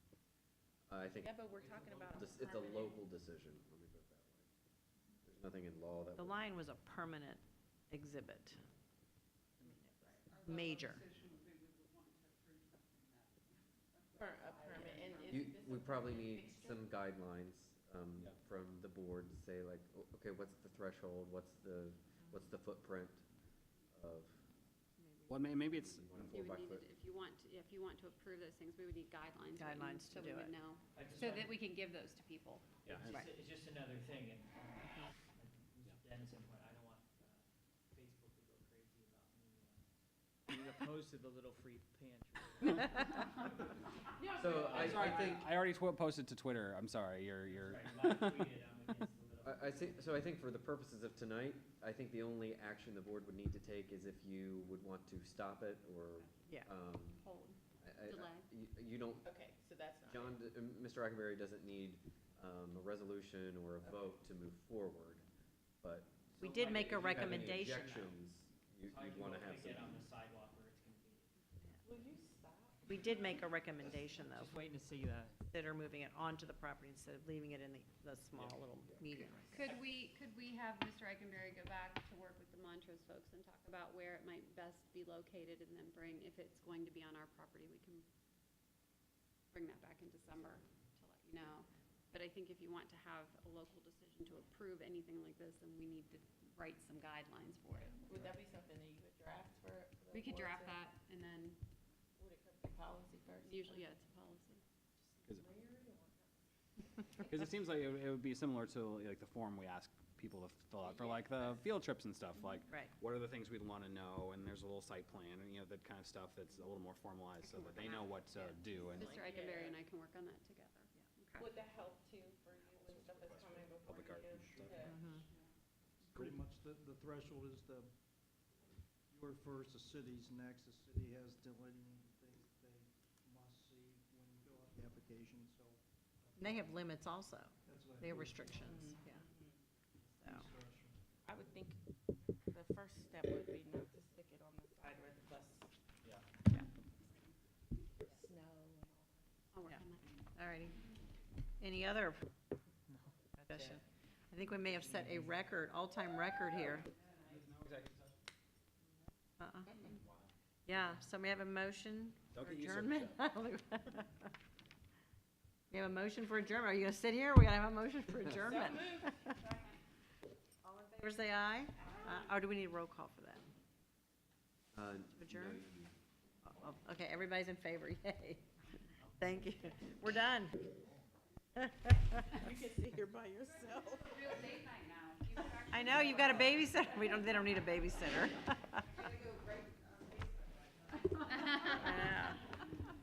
I think Yeah, but we're talking about. this- it's a local decision, let me put it that way. There's nothing in law that. The would- lion was a permanent exhibit. Major. Per- a permit, and is You, this we a probably permanent need fixture? some guidelines, um, from the board to say like, o- okay, what's the threshold, what's the, Mm-hmm. what's the footprint of? Well, may- maybe it's, you want a You four by would need, foot? to- if you want, to- if you want to approve those things, we would need guidelines. written Guidelines to So we do would it. know, I just so don't- that we can give those to people. Yeah, it's Right. just, it's just another thing, and, um, like Dennis said, I don't want uh, Facebook to go crazy about me. Being opposed to the little free pantry. So I, Sorry, I think, I already tw- posted to Twitter, I'm sorry, you're, you're, I, I think, so I think for the purposes of tonight, I think the only action the board would need to take is if you would want to stop it or. Yeah. Um, Hold. I, I- Delay. You, you don't, Okay, so that's not. John, d- uh, Mr. Ackenberry doesn't need, um, a resolution or a vote to move forward, but We did make a If you have any recommendation. objections, you, you'd wanna have Get on some. the sidewalk where it's convenient. Will you stop? We did make a recommendation, though, Just waiting to see that. that are moving it onto the property instead of leaving it in the, the small little medium. Could we, could we have Mr. Eikenberry go back to work with the Montrose folks and talk about where it might best be located and then bring, if it's going to be on our property, we can bring that back in December to let you know. But I think if you want to have a local decision to approve anything like this, then we need to write some guidelines for it. Would that be something that you would draft for? for the We could board draft to- that and then Would it come to policy first? usually, yeah, it's a policy. because it seems like it would- it would be similar to like the form we ask people to fill out for like the field trips and stuff, like, Right. what are the things we'd want to know, and there's a little site plan, and you know, that kind of stuff that's a little more formalized, so that they know what to do, and Mr. Eikenberry and I can work on that together. Okay. Would that help too for you when stuff is coming before Public art you? and stuff. to- Mm-hmm. Pretty much the, the threshold is the, your first, the city's next, the city has delineated things they must see when you fill out the application, so. And they have limits also. that's what They I Mm-hmm. have put restrictions, yeah. So, in instruction. I would think the first step would be not to stick it on the side where the bus. Yeah. Snow and all. I'll work Yeah. on that. all righty. Any other discussion? I think we may have set a record, all-time record here. Uh-uh. Yeah, so we have a motion for adjournment? We have a motion for adjournment. Are you gonna sit here? We're gonna have a motion for adjournment. All in favor, say aye. Uh, Or do we need a roll call for Uh, that? no, Adjourn? you- Oh, Okay, everybody's in favor, yay. Thank you. We're done. You can sit here by yourself. Real date night now. You would actually I know, you've got a babysitter. We don't, they uh, don't need a babysitter. I know.